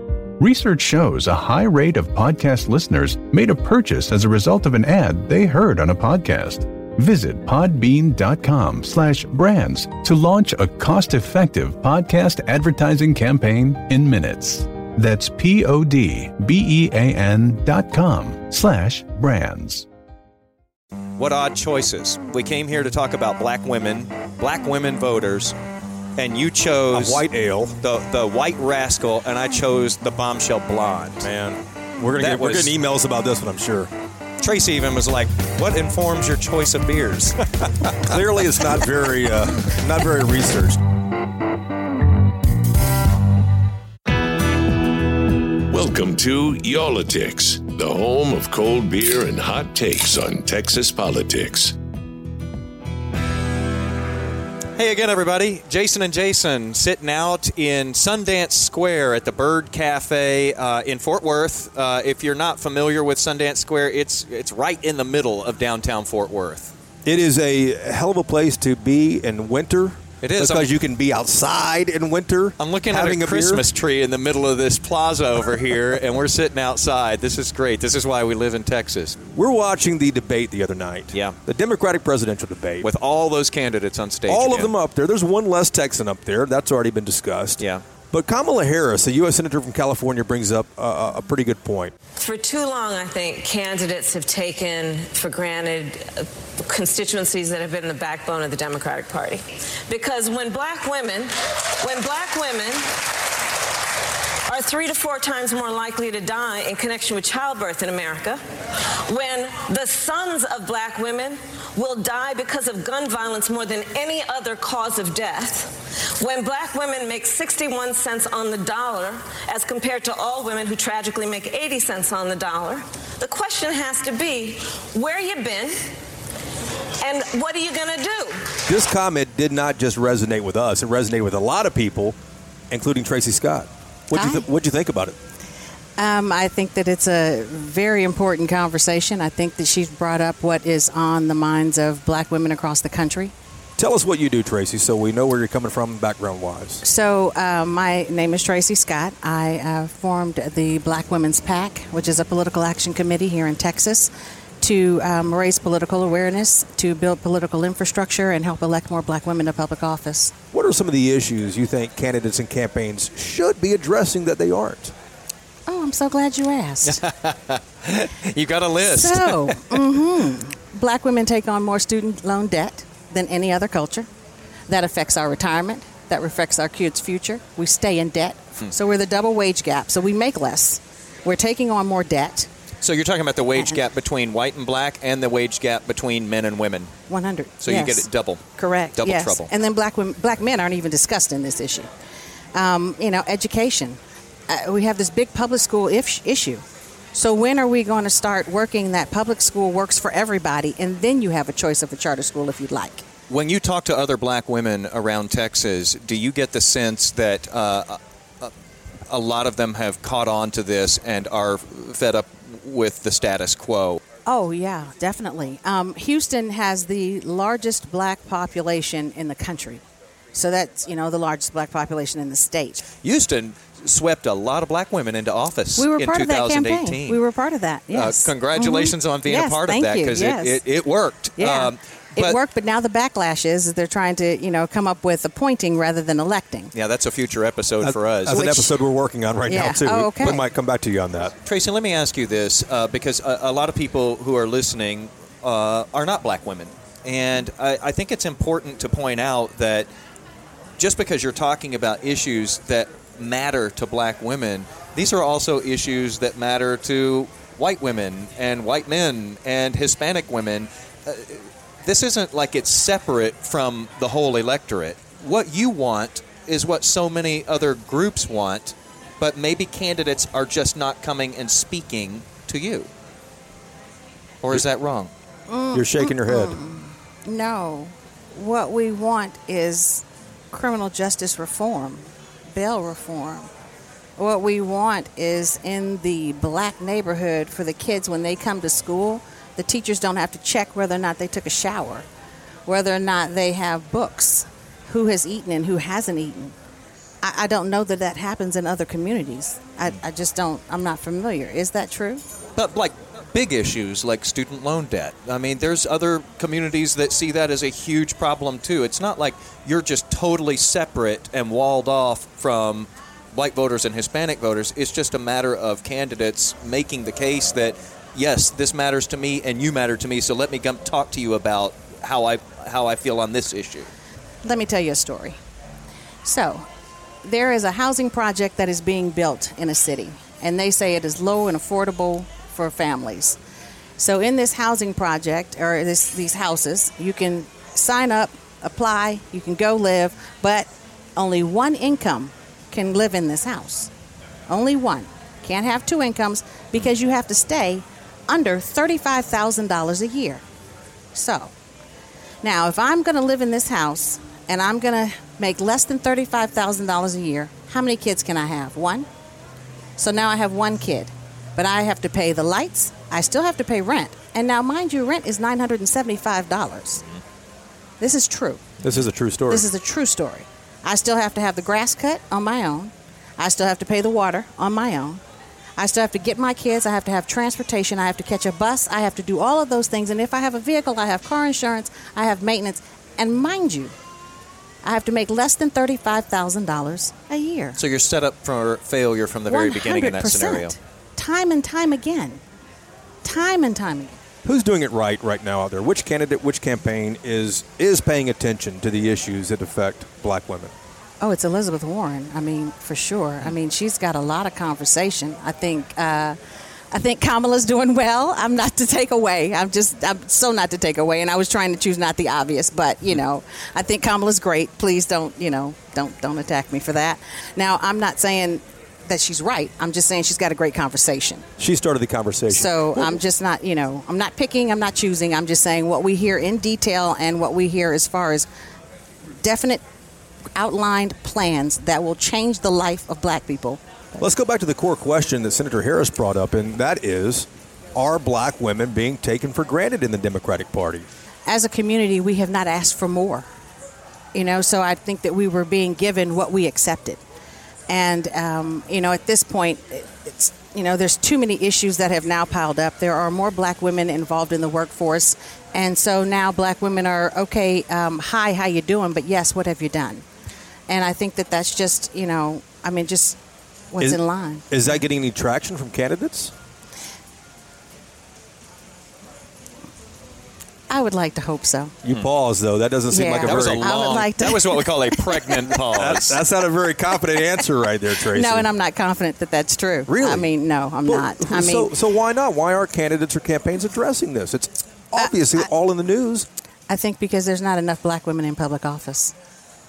Research shows a high rate of podcast listeners made a purchase as a result of an ad they heard on a podcast. Visit podbean.com slash brands to launch a cost-effective podcast advertising campaign in minutes. That's P-O-D-B-E-A-N dot com slash brands. What odd choices. We came here to talk about black women, black women voters, and you chose A white ale. the the white rascal, and I chose the bombshell blonde. Man, we're gonna That get, we're was- getting emails about this one, I'm sure. Tracy even was like, "What informs your choice of beers?" Clearly, it's not very uh, not very researched. Welcome to Y'all-itics, the home of cold beer and hot takes on Texas politics. Hey again, everybody. Jason and Jason sitting out in Sundance Square at the Bird Cafe uh, in Fort Worth. Uh, if you're not familiar with Sundance Square, it's it's right in the middle of downtown Fort Worth. It is a hell of a place to be in winter. It is. because I'm- you can be outside in winter. I'm looking having at a beer. Christmas tree in the middle of this plaza over here, and we're sitting outside. This is great. This is why we live in Texas We're watching the debate the other night. Yeah. the Democratic presidential debate. with all those candidates on stage. all of them up there. There's one less Texan up there. That's already been discussed. Yeah. But Kamala Harris, a U.S. senator from California, brings up uh, a pretty good point. For too long, I think candidates have taken for granted uh, constituencies that have been the backbone of the Democratic Party. Because when black women, when black women are three to four times more likely to die in connection with childbirth in America, when the sons of black women will die because of gun violence more than any other cause of death, when black women make 61 cents on the dollar as compared to all women who tragically make 80 cents on the dollar, the question has to be where you been and what are you going to do? This comment did not just resonate with us; it resonated with a lot of people, including Tracy Scott. What'd you, th- what'd you think about it? Um, I think that it's a very important conversation. I think that she's brought up what is on the minds of black women across the country. Tell us what you do, Tracy, so we know where you're coming from background wise. So, uh, my name is Tracy Scott. I uh, formed the Black Women's PAC, which is a political action committee here in Texas, to um, raise political awareness, to build political infrastructure, and help elect more black women to public office. What are some of the issues you think candidates and campaigns should be addressing that they aren't? Oh, I'm so glad you asked. You got a list. So, hmm black women take on more student loan debt than any other culture. That affects our retirement. That affects our kids' future. We stay in debt. So we're the double wage gap. So we make less. We're taking on more debt. So you're talking about the Uh-huh. wage gap between white and black, and the wage gap between men and women. 100. So you get it double. Correct. Double yes. trouble. And then black women, black men aren't even discussed in this issue. Um, you know, education. Uh, we have this big public school if- issue. So when are we going to start working that public school works for everybody, and then you have a choice of a charter school if you'd like? When you talk to other black women around Texas, do you get the sense that uh, a, a lot of them have caught on to this and are fed up with the status quo? Oh yeah, definitely. Um, Houston has the largest black population in the country, so that's you know the largest black population in the state. Houston swept a lot of black women into office We were in part of that 2018. campaign. We were part of that. Yes. Uh, congratulations Mhm. on being Yes, a part of that because yes. it, it, it worked. Yeah. Um, it but- worked, but now the backlash is that they're trying to, you know, come up with appointing rather than electing. Yeah, that's a future episode for us. That's an episode we're working on right now, too. Oh, We- we might come back to you on that. Tracy, let me ask you this uh, because a, a lot of people who are listening uh, are not black women. And I, I think it's important to point out that just because you're talking about issues that matter to black women, these are also issues that matter to white women and white men and Hispanic women. Uh, this isn't like it's separate from the whole electorate. What you want is what so many other groups want, but maybe candidates are just not coming and speaking to you. Or is that wrong? Mm, You're shaking your head. No, what we want is criminal justice reform, bail reform. What we want is in the black neighborhood for the kids when they come to school, the teachers don't have to check whether or not they took a shower. whether or not they have books, who has eaten and who hasn't eaten. I, I don't know that that happens in other communities. I, I just don't, I'm not familiar. Is that true? But like big issues like student loan debt. I mean, there's other communities that see that as a huge problem too. It's not like you're just totally separate and walled off from white voters and Hispanic voters. It's just a matter of candidates making the case that yes, this matters to me and you matter to me. So let me come talk to you about how I how I feel on this issue. Let me tell you a story. So, there is a housing project that is being built in a city, and they say it is low and affordable for families. So, in this housing project or this, these houses, you can sign up, apply, you can go live, but only one income can live in this house. Only one. Can't have two incomes because you have to stay under $35,000 a year. So, now if I'm going to live in this house and I'm going to make less than $35,000 a year, how many kids can I have? One? So now I have one kid, but I have to pay the lights, I still have to pay rent. And now, mind you, rent is $975. This is true. This is a true story. This is a true story. I still have to have the grass cut on my own. I still have to pay the water on my own. I still have to get my kids. I have to have transportation. I have to catch a bus. I have to do all of those things. And if I have a vehicle, I have car insurance. I have maintenance. And mind you, I have to make less than $35,000 a year. So you're set up for failure from the very beginning in that 100%. scenario. Time and time again. Time and time again. Who's doing it right right now out there? Which candidate, which campaign is is paying attention to the issues that affect black women? Oh, it's Elizabeth Warren. I mean, for sure. I mean, she's got a lot of conversation. I think. Uh, I think Kamala's doing well. I'm not to take away. I'm just. I'm so not to take away. And I was trying to choose not the obvious, but you know, I think Kamala's great. Please don't. You know, don't don't attack me for that. Now, I'm not saying that she's right. I'm just saying she's got a great conversation. She started the conversation. So I'm just not. You know, I'm not picking. I'm not choosing. I'm just saying what we hear in detail and what we hear as far as definite outlined plans that will change the life of black people. Let's go back to the core question that Senator Harris brought up, and that is Are black women being taken for granted in the Democratic Party? As a community, we have not asked for more. You know, so I think that we were being given what we accepted. And, um, you know, at this point, it's, you know, there's too many issues that have now piled up. There are more black women involved in the workforce. And so now black women are, okay, um, hi, how you doing? But yes, what have you done? And I think that that's just, you know, I mean, just what's Is- in line. Is that getting any traction from candidates? I would like to hope so. You hmm. pause, though. That doesn't seem Yeah. like a That was a very. I would long. like to- That was what we call a pregnant pause. That's not a very confident answer right there, Tracy. No, and I'm not confident that that's true. Really? I mean, no, I'm Well, not. I mean, so, so why not? Why aren't candidates or campaigns addressing this? It's uh, obviously all in the news. I think because there's not enough black women in public office.